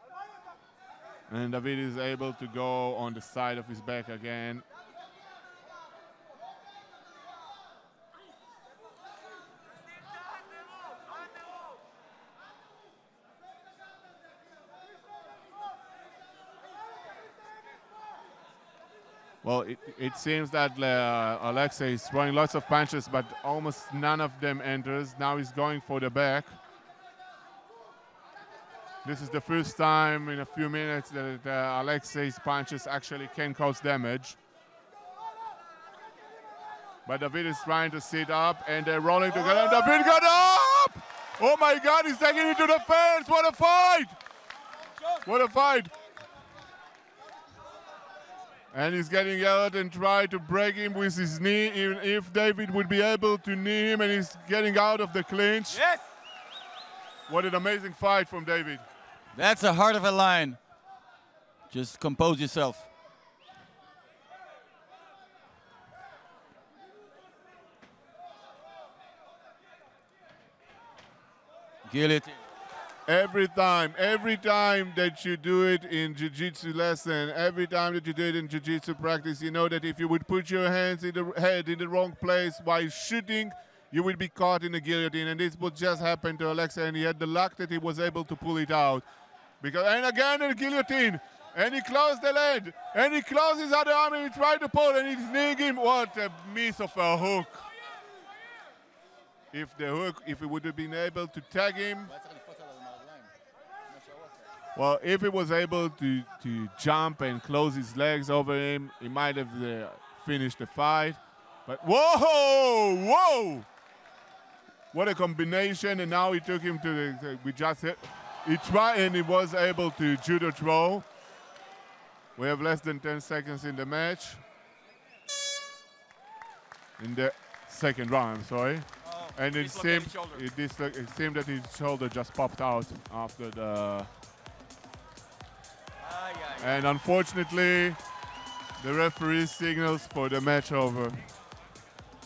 And David is able to go on the side of his back again. Well, it, it seems that uh, Alexei is throwing lots of punches, but almost none of them enters. Now he's going for the back. This is the first time in a few minutes that uh, Alexei's punches actually can cause damage. But David is trying to sit up, and they're rolling together. David got up! Oh my God, he's taking it to the fence! What a fight! What a fight! And he's getting out and try to break him with his knee, even if David would be able to knee him, and he's getting out of the clinch. Yes! What an amazing fight from David. That's the heart of a lion. Just compose yourself. Guillotine. Every time, every time that you do it in jiu-jitsu lesson, every time that you do it in jiu-jitsu practice, you know that if you would put your hands in the head in the wrong place while shooting, you will be caught in the guillotine. And this would just happen to Alexa, and he had the luck that he was able to pull it out. Because and again in the guillotine, and he closed the leg, and he closed his other arm, and he tried to pull, and he's kneeing him. What a miss of a hook! If the hook, if he would have been able to tag him, well, if he was able to, to jump and close his legs over him, he might have uh, finished the fight. But whoa, whoa! What a combination! And now he took him to the. We just hit. He tried and he was able to judo throw. We have less than 10 seconds in the match. In the second round, sorry. and it seemed, it, it seemed that his shoulder just popped out after the. And unfortunately, The referee signals for the match over.